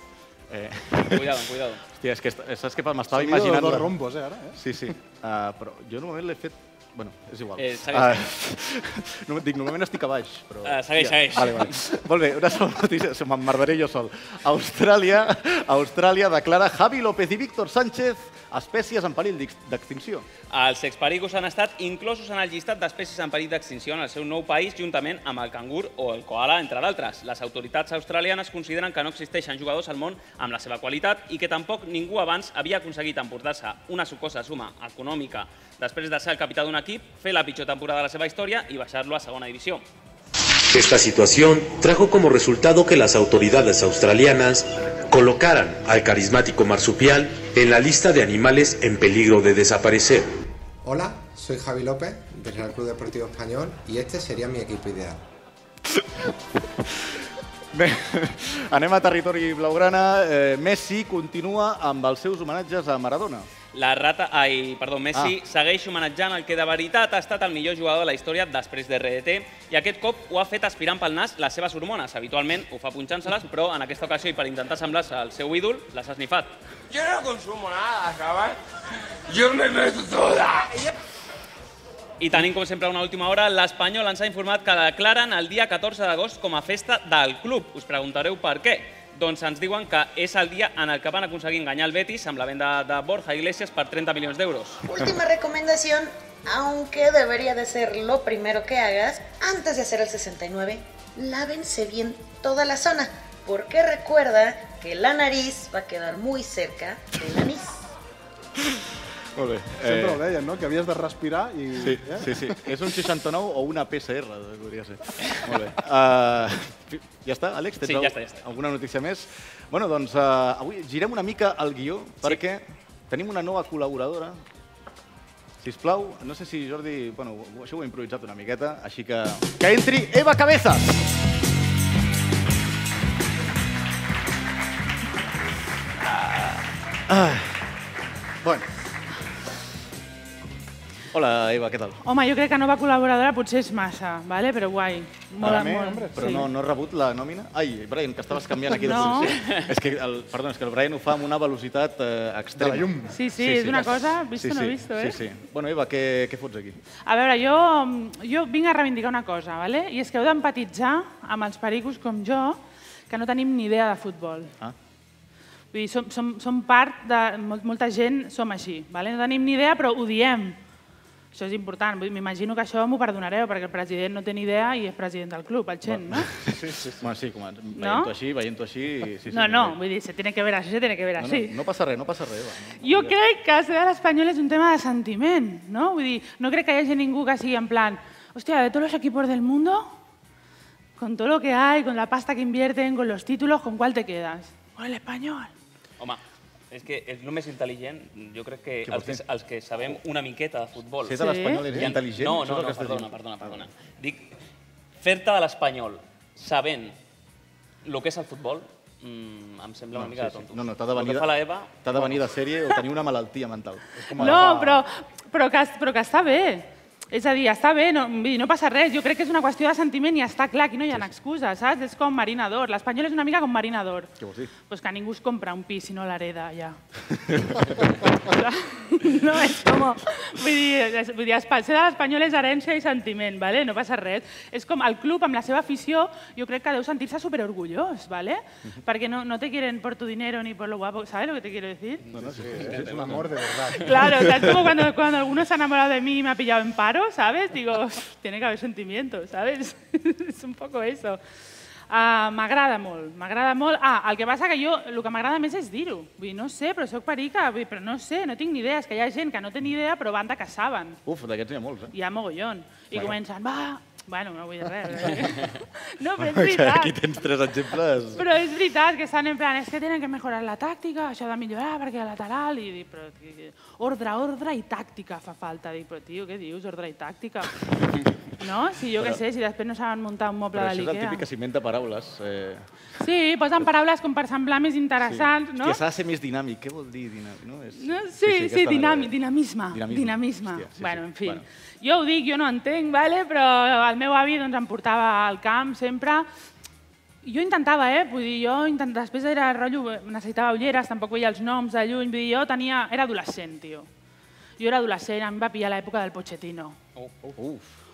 Eh, Cuidado, cuidado. hòstia, és que est- saps què? M'estava Sonido de imaginant... Dos la- rombos, eh, ara, eh? Sí, sí. Uh, però jo normalment l'he fet... Bueno, és igual. Eh, segueix. uh, no, dic, normalment estic a baix, però... Eh, segueix, segueix. Vale, vale. Molt bé, una sola notícia, se m'emmerdaré jo sol. Austràlia, Austràlia declara Javi López i Víctor Sánchez espècies en perill d'ex- d'extinció. Els expericos han estat inclosos en el llistat d'espècies en perill d'extinció en el seu nou país, juntament amb el cangur o el koala, entre d'altres. Les autoritats australianes consideren que no existeixen jugadors al món amb la seva qualitat i que tampoc ningú abans havia aconseguit emportar-se una sucosa suma econòmica després de ser el capità d'un equip, fer la pitjor temporada de la seva història i baixar-lo a segona divisió. Esta situación trajo como resultado que las autoridades australianas colocaran al carismático marsupial en la lista de animales en peligro de desaparecer. Hola, soy Javi López del Real Club Deportivo Español y este sería mi equipo ideal. Bé, anem a territori blaugrana. Eh, Messi continua amb els seus homenatges a Maradona. La rata, ai, perdó, Messi Ah. ah. segueix homenatjant el que de veritat ha estat el millor jugador de la història després de RDT i aquest cop ho ha fet aspirant pel nas les seves hormones. Habitualment ho fa punxant-se-les, però en aquesta ocasió i per intentar semblar-se al seu ídol, les ha snifat. Yo no consumo nada, chaval. Yo me meto toda. I tenim, com sempre, a una última hora. L'Espanyol ens ha informat que declaren el dia 14 d'agost com a festa del club. Us preguntareu per què. doncs ens diuen que és el dia en el que van aconseguir enganyar el Betis amb la venda de Borja Iglesias per 30 milions d'euros. Última recomendación, aunque debería de ser lo primero que hagas, antes de hacer el 69, lávense bien toda la zona, porque recuerda que la nariz va a quedar muy cerca del anís. Molt bé. eh, Sempre ho deien, no? Que havies de respirar i... Sí, eh? sí, sí. És un 69 o una PCR, podria ser. Molt bé. Uh, ja està, Àlex? Tens Sí, ja està, ja alguna notícia més? Bueno, doncs uh, avui girem una mica el guió perquè tenim una nova col·laboradora. Si us plau, no sé si Jordi... Bueno, ho- això ho he improvisat una miqueta, així que... Que entri Eva Cabezas! Ah. Bueno. Hola, Eva, què tal? Home, jo crec que nova col·laboradora potser és massa, vale? però guai. Mola Ara, molt. Però no, no has rebut la nòmina? Ai, Brian, que estaves canviant aquí de No. posició. És que el, perdó, és que el Brian ho fa amb una velocitat eh, extrema. De la llum. Sí, sí, és una cosa, visto sí, no sí, visto, eh? Sí, sí. Bueno, Eva, què, què fots aquí? A veure, jo, jo vinc a reivindicar una cosa, vale? i és que heu d'empatitzar amb els pericos com jo, que no tenim ni idea de futbol. Ah. Vull dir, som, som, som part de... Molt, molta gent som així, vale? no tenim ni idea, però ho diem. Això és important. Vull dir, M'imagino que això m'ho perdonareu, perquè el president no té ni idea i és president del club, el Chen, no? Sí, sí, sí. Bueno, sí, com, No? veient-ho així, veient-ho així... Sí, sí, No, no, vull dir, se tiene que ver així, se tiene que ver no, així. no, no passa res, no passa res, Eva. Jo crec que ser de l'Espanyol és un tema de sentiment, no? Vull dir, no crec que hi hagi ningú que sigui en plan hòstia, de tots els equipos del mundo, con todo lo que hay, con la pasta que invierten, con los títulos, ¿con cuál te quedas? Con el Espanyol. Home, és que és el més intel·ligent, jo crec que Què vols els que, els que sabem una miqueta de futbol... Ser de l'Espanyol pues és Ja- intel·ligent? No, Això és no, el que no, estàs perdona, dient. Ah, perdona, perdona. Dic, fer-te de l'Espanyol sabent el que és el futbol, mm, em sembla una mica de tonto. No, no, t'ha de venir, El que fa la Eva... pues, t'ha de, venir de sèrie o tenir una malaltia mental. És com No, però, però, que, però que està bé. És a dir, està bé, no, vull dir, no passa res. Jo crec que és una qüestió de sentiment i està clar, aquí no hi ha excuses, saps? És com marinador. L'Espanyol és una mica com marinador. Què vols dir? Pues que ningú es compra un pis si no l'hereda, ja. no, és com... Vull dir, és- vull dir espa- ser de l'Espanyol és herència i sentiment, vale? no passa res. És com el club, amb la seva afició, jo crec que deu sentir-se superorgullós, vale? perquè no, no te quieren por tu dinero ni por lo guapo, ¿sabes lo que te quiero decir? No, no, sí, és un amor de verdad. Claro, o sea, es como cuando, cuando alguno se ha enamorado de mí y me ha pillado en paro, ¿sabes? Digo, tiene que haber sentimientos, ¿sabes? es un poco eso. Ah, m'agrada molt, m'agrada molt. Ah, el que passa que jo, el que m'agrada més és dir-ho. Vull dir, no sé, però sóc perica, vull dir, però no sé, no tinc ni idea. És que hi ha gent que no té ni idea, però banda que saben. Uf, d'aquests n'hi ha molts, eh? Hi ha mogollon. I Bueno. comencen, va... Bueno, no vull dir res. no, però és Que veritat. Aquí tens tres exemples. Però és veritat que estan en plan, és que tenen que millorar la tàctica, això de millorar perquè a lateral, i dic, però que- que- ordre, ordre i tàctica fa falta. Dic, però tio, què dius, ordre i tàctica? No? Si jo què Però- sé, si després no saben muntar un moble Però de això és el típic l'Ikea. que s'inventa paraules. Eh, Sí, posen paraules com per semblar més interessants, sí. no? Hòstia, s'ha de ser més dinàmic. Què vol dir dinàmic? No? És... No, sí, sí, sí aquesta dinami, merda. dinamisme. Dinamisme. Dinamisme. dinamisme. Hòstia, sí, bueno, sí. en fi. Bueno. Bueno. Jo ho dic, jo no entenc, vale? però el meu avi doncs, em portava al camp sempre. Jo intentava, eh? Vull dir, jo intent... després era rotllo, necessitava ulleres, tampoc veia els noms de lluny. Vull dir, jo tenia... era adolescent, tio. Jo era adolescent, em va pillar l'època del Pochettino. Uf.